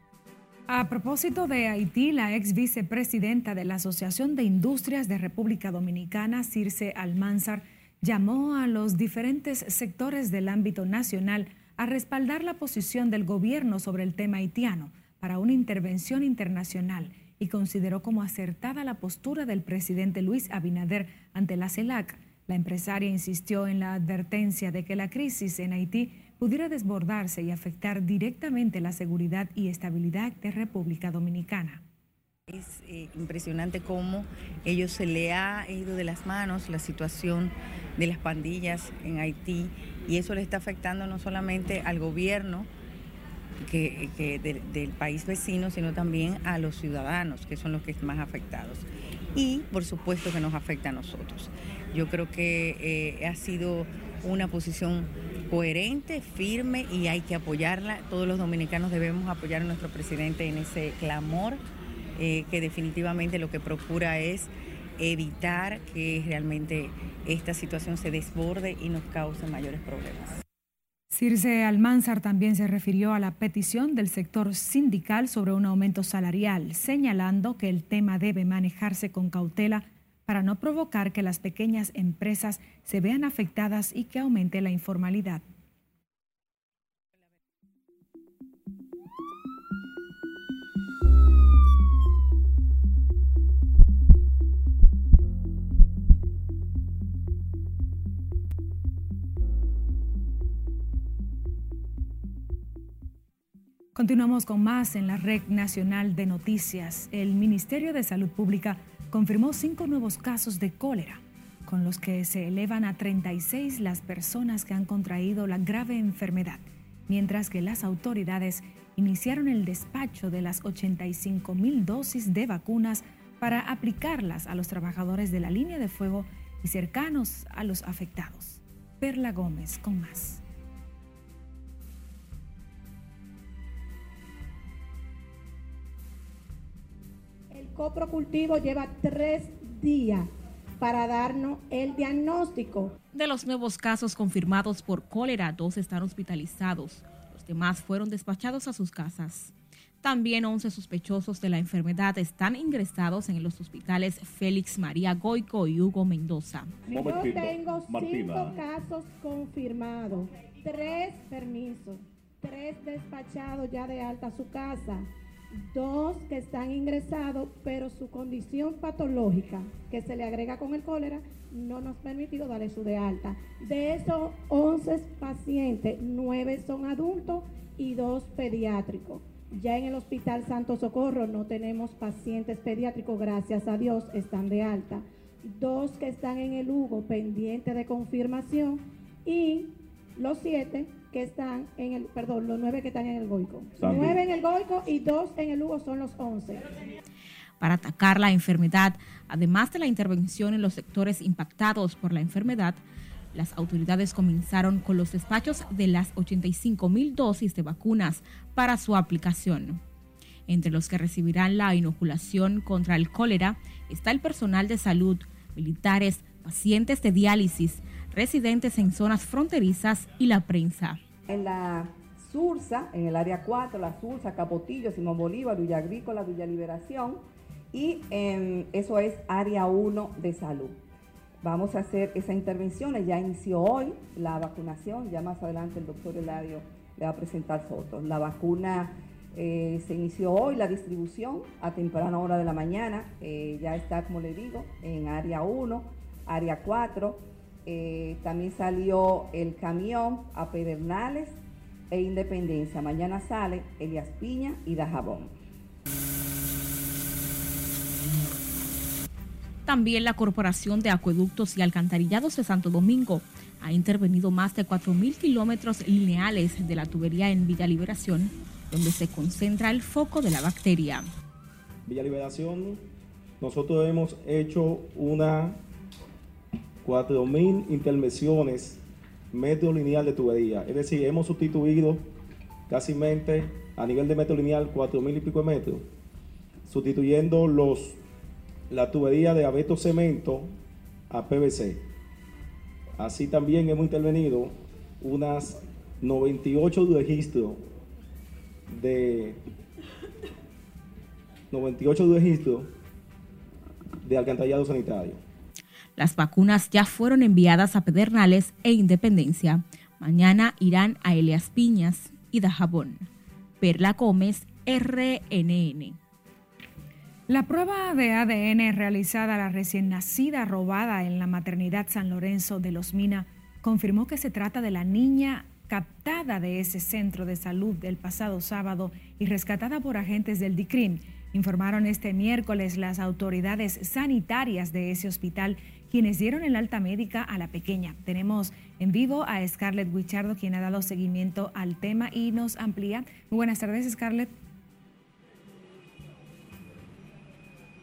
A propósito de Haití, la ex vicepresidenta de la Asociación de Industrias de República Dominicana, Circe Almanzar, llamó a los diferentes sectores del ámbito nacional a respaldar la posición del gobierno sobre el tema haitiano para una intervención internacional y consideró como acertada la postura del presidente Luis Abinader ante la CELAC. La empresaria insistió en la advertencia de que la crisis en Haití pudiera desbordarse y afectar directamente la seguridad y estabilidad de República Dominicana. Es eh, impresionante cómo ellos se le ha ido de las manos la situación de las pandillas en Haití y eso le está afectando no solamente al gobierno, que, del país vecino, sino también a los ciudadanos, que son los que más afectados. Y por supuesto que nos afecta a nosotros. Yo creo que eh, ha sido una posición coherente, firme y hay que apoyarla. Todos los dominicanos debemos apoyar a nuestro presidente en ese clamor eh, que definitivamente lo que procura es evitar que realmente esta situación se desborde y nos cause mayores problemas. Circe Almanzar también se refirió a la petición del sector sindical sobre un aumento salarial, señalando que el tema debe manejarse con cautela para no provocar que las pequeñas empresas se vean afectadas y que aumente la informalidad. Continuamos con más en la Red Nacional de Noticias. El Ministerio de Salud Pública confirmó cinco nuevos casos de cólera, con los que se elevan a 36 las personas que han contraído la grave enfermedad, mientras que las autoridades iniciaron el despacho de las 85 mil dosis de vacunas para aplicarlas a los trabajadores de la línea de fuego y cercanos a los afectados. Perla Gómez con más. Coprocultivo lleva tres días para darnos el diagnóstico. De los nuevos casos confirmados por cólera, dos están hospitalizados. Los demás fueron despachados a sus casas. También 11 sospechosos de la enfermedad están ingresados en los hospitales Félix María Goico y Hugo Mendoza. Yo tengo cinco casos confirmados, tres permisos, tres despachados ya de alta a su casa dos que están ingresados, pero su condición patológica que se le agrega con el cólera no nos ha permitido darle su de alta. De esos 11 pacientes, 9 son adultos y 2 pediátricos. Ya en el Hospital Santo Socorro no tenemos pacientes pediátricos, gracias a Dios, están de alta. Dos que están en el Hugo pendiente de confirmación y los siete que están en el, perdón, los nueve que están en el Goico. Nueve en el Goico y dos en el Hugo son los once. Para atacar la enfermedad, además de la intervención en los sectores impactados por la enfermedad, las autoridades comenzaron con los despachos de las 85 mil dosis de vacunas para su aplicación. Entre los que recibirán la inoculación contra el cólera está el personal de salud, militares, pacientes de diálisis, residentes en zonas fronterizas y la prensa. En la Sursa, en el área 4, la Sursa, Capotillo, Simón Bolívar, Villa Agrícola, Villa Liberación y eso es área 1 de salud. Vamos a hacer esa intervención, ya inició hoy la vacunación, ya más adelante el doctor Eladio le va a presentar fotos. La vacuna eh, se inició hoy, la distribución a temprana hora de la mañana, eh, ya está, como le digo, en área 1, área 4 eh, también salió el camión a Pedernales e Independencia. Mañana sale Elias Piña y Dajabón. También la Corporación de Acueductos y Alcantarillados de Santo Domingo ha intervenido más de 4.000 kilómetros lineales de la tubería en Villa Liberación, donde se concentra el foco de la bacteria. Villa Liberación, nosotros hemos hecho una 4.000 intervenciones metro lineal de tubería. Es decir, hemos sustituido casi a nivel de metro lineal 4.000 y pico de metros, sustituyendo los, la tubería de abeto cemento a PVC. Así también hemos intervenido unas 98 registros de 98 registros de alcantarillado sanitario. Las vacunas ya fueron enviadas a Pedernales e Independencia. Mañana irán a Elias Piñas y Dajabón. Perla Gómez, RNN. La prueba de ADN realizada a la recién nacida robada en la maternidad San Lorenzo de Los Mina confirmó que se trata de la niña captada de ese centro de salud del pasado sábado y rescatada por agentes del DICRIM, informaron este miércoles las autoridades sanitarias de ese hospital quienes dieron el alta médica a la pequeña. Tenemos en vivo a Scarlett Wichardo, quien ha dado seguimiento al tema y nos amplía. Muy buenas tardes, Scarlett.